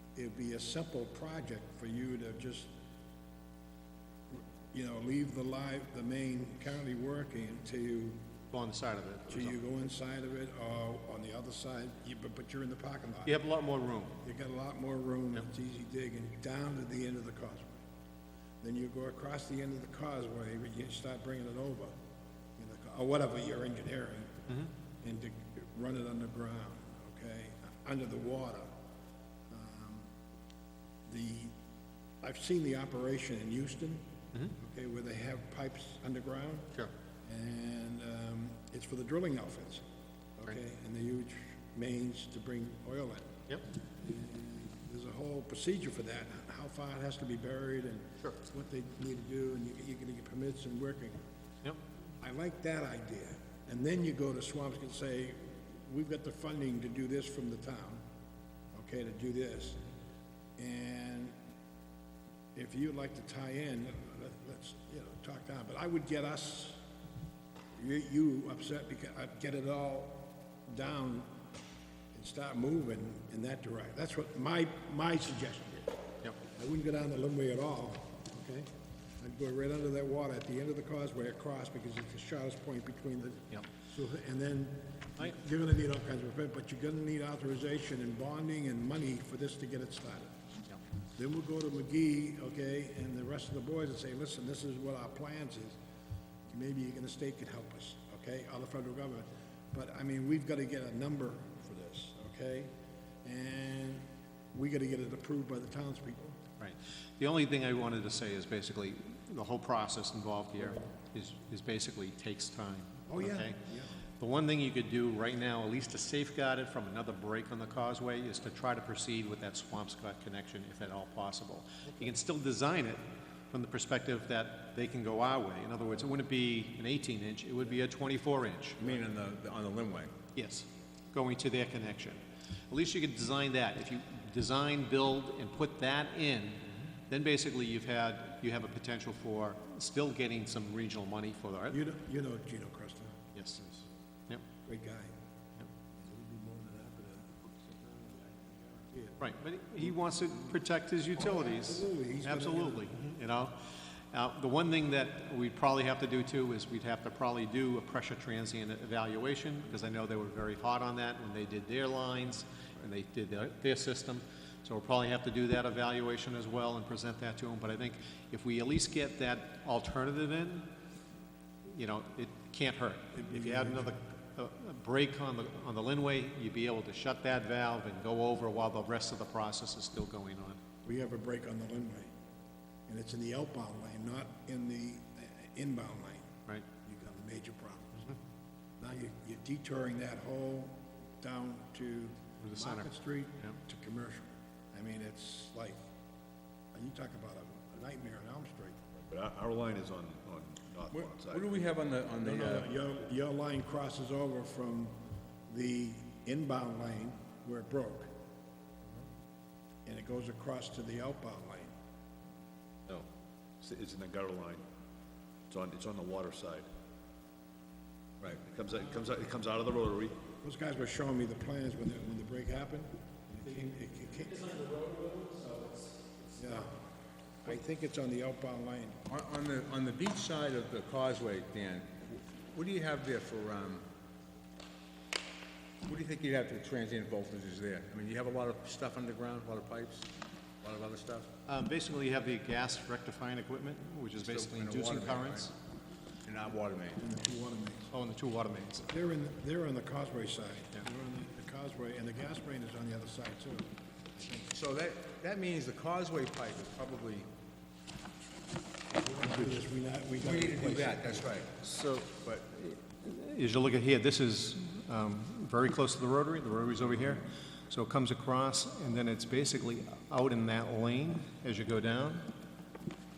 it'd be a simple project for you to just, you know, leave the live, the main county working until you, Go on the side of it. or till you something. go inside of it or on the other side, you- but, but you're in the parking lot. You have a lot more room. You got a lot more room, it's easy digging, down to the end of the causeway. Then you go across the end of the causeway, but you start bringing it over, you know, or whatever you're engineering, and to run it underground, okay, under the water. Um, The, I've seen the operation in Houston, okay, where they have pipes underground. Sure. And um, it's for the drilling outfits, okay, and the huge mains to bring oil in. Yep. There's a whole procedure for that, how far it has to be buried and Sure. what they need to do, and you- you're gonna get permits and working. Yep. I like that idea. And then you go to Swampscot and say, we've got the funding to do this from the town, okay, to do this. And if you'd like to tie in, let- let's, you know, talk down, but I would get us, you, you upset because, I'd get it all down and start moving in that direction. That's what my, my suggestion is. Yep. I wouldn't go down the limbway at all, okay? I'd go right under that water at the end of the causeway across because it's the shortest point between the. Yep. So, and then I- you're gonna need all kinds of, permit, but you're gonna need authorization and bonding and money for this to get it started. Yep. Then we'll go to McGee, okay, and the rest of the boys and say, listen, this is what our plans is. Maybe you can, the state could help us, okay, or the federal government. But, I mean, we've gotta get a number for this, okay? And we gotta get it approved by the townspeople. Right. The only thing I wanted to say is basically, the whole process involved here is, is basically takes time. Oh, yeah, okay? yeah. The one thing you could do right now, at least to safeguard it from another break on the causeway, is to try to proceed with that Swampscott connection if at all possible. You can still design it from the perspective that they can go our way. In other words, it wouldn't be an eighteen inch, it would be a twenty-four inch. You mean on the, on the limway? Yes, going to their connection. At least you could design that. If you design, build, and put that in, then basically you've had, you have a potential for still getting some regional money for that. You know, you know Gino Cresta, Yes. Yep, great guy. uh, right, but he wants to protect his utilities. Oh, absolutely. He's gonna- Absolutely, you know? Uh, the one thing that we'd probably have to do too is we'd have to probably do a pressure transient evaluation, because I know they were very hot on that when they did their lines, and they did their, their system. So we'll probably have to do that evaluation as well and present that to them, but I think if we at least get that alternative in, you know, it can't hurt. If you had another, a a break on the, on the Linway, you'd be able to shut that valve and go over while the rest of the process is still going on. We have a break on the Linway, and it's in the outbound lane, not in the uh, inbound lane. Right, You've got major Mm-hmm. problems. Now you- you're detouring that whole down to the center. Market Street Yep. to commercial. I mean, it's like, you talk about a- a nightmare on Elm Street. But our, our line is on, on What northbound do side. we have on the, on No, the, no, uh, no, your, your line crosses over from the inbound lane where it broke. Mm-hmm. And it goes across to the outbound lane. No, it's, it's in the gutter line. It's on, it's on the water side. uh, right, It comes, out- it comes, out it comes out of the rotary. Those guys were showing me the plans when the, when the break happened. It came, it ca- came. Yeah, I think it's on the outbound lane. on, on the, on the beach side of the causeway, Dan, wh- what do you have there for, um, what do you think you'd have for transient voltages there? I mean, you have a lot of stuff underground, a lot of pipes, a lot of other stuff, um, basically you have the gas rectifying equipment, which is basically and a inducing water main, currents. and not water main. and the two water mains. Oh, and the two water mains. They're in, they're on the causeway side. They're on the- the causeway, and the gas main is on the other side too. So that, that means the causeway pipe is probably, We're gonna do this, we not, we gotta we need to do replace it. that, that's right. So, But Uh, as you look at here, this is um, very close to the rotary, the rotary's over here. So it comes across, and then it's basically out in that lane as you go down.